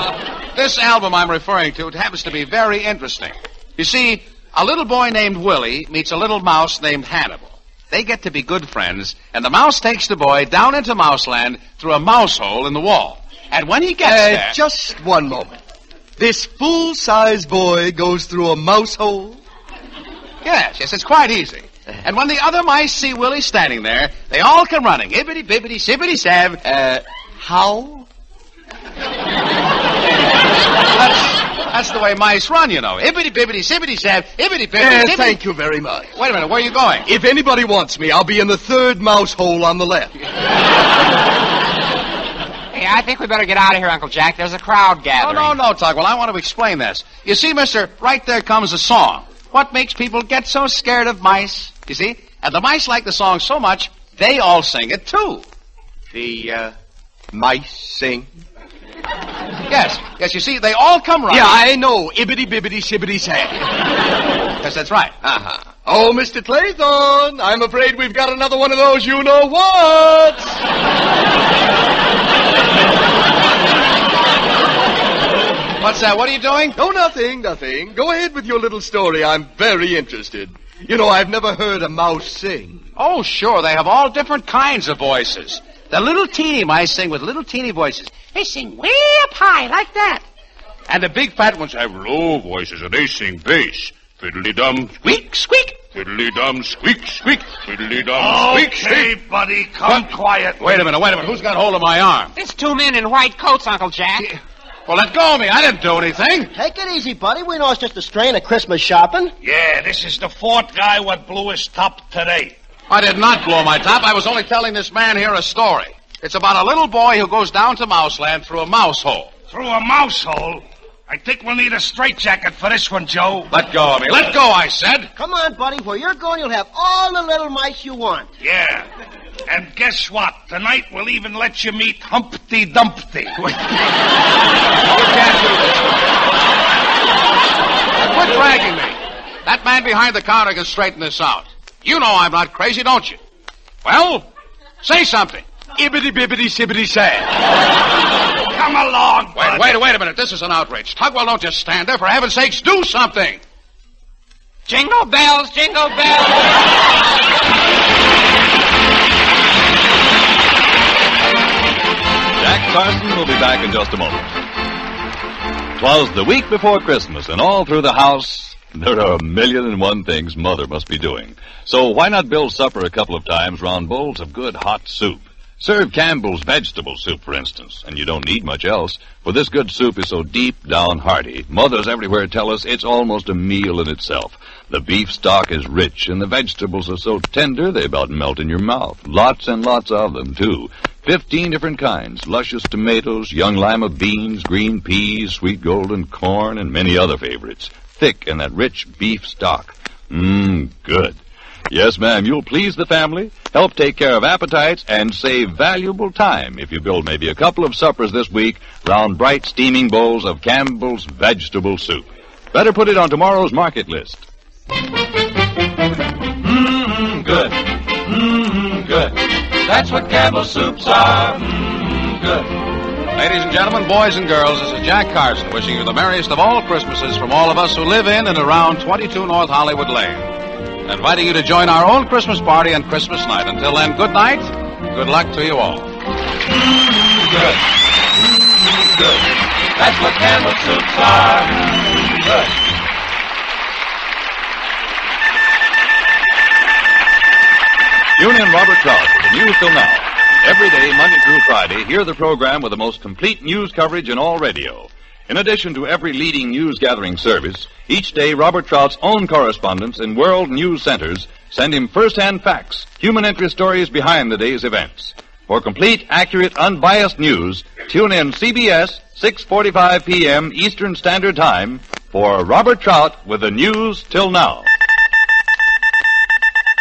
This album I'm referring to, it happens to be very interesting. You see, a little boy named Willie meets a little mouse named Hannibal. They get to be good friends, and the mouse takes the boy down into Mouseland through a mouse hole in the wall. And when he gets Uh, there, just one moment. This full-size boy goes through a mouse hole? yes, yes, it's quite easy. And when the other mice see Willie standing there, they all come running. Ibbity bibbity sibbity sab. Uh, how? That's, that's the way mice run, you know. Ibbity bibbity sibbity sab. Ibbity bibbity sibbity. thank you very much. Wait a minute, where are you going? If anybody wants me, I'll be in the third mouse hole on the left. Hey, I think we better get out of here, Uncle Jack. There's a crowd gathering. Oh, gathering. no, no, Tugwell. I want to explain this. You see, mister, right there comes a song. what makes people get so scared of mice. You see? And the mice like the song so much, they all sing it too. The, uh, mice sing. Yes, yes, you see, they all come running. Yeah, I know. Ibbity bibbity shibbity say. Yes, that's right. Uh-huh. Oh, Mr. Claythorne, I'm afraid we've got another one of those you know what. What's that? What are you doing? Oh, nothing, nothing. Go ahead with your little story. I'm very interested. You know, I've never heard a mouse sing. Oh, sure, they have all different kinds of voices. The little teeny mice sing with little teeny voices. They sing way up high like that. And the big fat ones have low voices and they sing bass. Fiddly dum squeak squeak. Fiddly dum squeak squeak. Fiddly dum squeak Okay, squeak. Hey, buddy, come quiet. Wait a minute, wait a minute. Who's got hold of my arm? It's two men in white coats, Uncle Jack. Well, let go of me. I didn't do anything. Take it easy, buddy. We know it's just a strain of Christmas shopping. Yeah, this is the fourth guy what blew his top today. I did not blow my top. I was only telling this man here a story. It's about a little boy who goes down to Mouseland through a mouse hole. Through a mouse hole. I think we'll need a straitjacket for this one, Joe. Let go of me. Let go, I said. Come on, buddy. Where you're going, you'll have all the little mice you want. Yeah. And guess what? Tonight we'll even let you meet Humpty Dumpty. You can't do it. Quit dragging me. That man behind the counter can straighten this out. You know I'm not crazy, don't you? Well, say something. Ibbity bibbity sibbity say. Come along, Wait, wait, wait a minute. This is an outrage. Tugwell, don't just stand there. For heaven's sakes, do something. Jingle bells, jingle bells. Jack Carson will be back in just a moment. Twas the week before Christmas, and all through the house, there are a million and one things Mother must be doing. So why not build supper a couple of times round bowls of good hot soup? Serve Campbell's vegetable soup, for instance, and you don't need much else, for this good soup is so deep down hearty. Mothers everywhere tell us it's almost a meal in itself. The beef stock is rich, and the vegetables are so tender they about melt in your mouth. Lots and lots of them, too. Fifteen different kinds. Luscious tomatoes, young lima beans, green peas, sweet golden corn, and many other favorites. Thick in that rich beef stock. Mmm, good. Yes, ma'am, you'll please the family, help take care of appetites, and save valuable time if you build maybe a couple of suppers this week round bright steaming bowls of Campbell's vegetable soup. Better put it on tomorrow's market list. Mmm, good. Mmm, good. That's what Campbell's soups are. Mmm, good. Ladies and gentlemen, boys and girls, this is Jack Carson wishing you the merriest of all Christmases from all of us who live in and around 22 North Hollywood Lane. Inviting you to join our own Christmas party on Christmas night. Until then, good night. Good luck to you all. Good. Good. That's what soups are. Good. Tune in Robert Trout the news till now. Every day, Monday through Friday, hear the program with the most complete news coverage in all radio. In addition to every leading news gathering service, each day Robert Trout's own correspondents in world news centers send him first-hand facts, human interest stories behind the day's events. For complete, accurate, unbiased news, tune in CBS 6:45 p.m. Eastern Standard Time for Robert Trout with the news till now.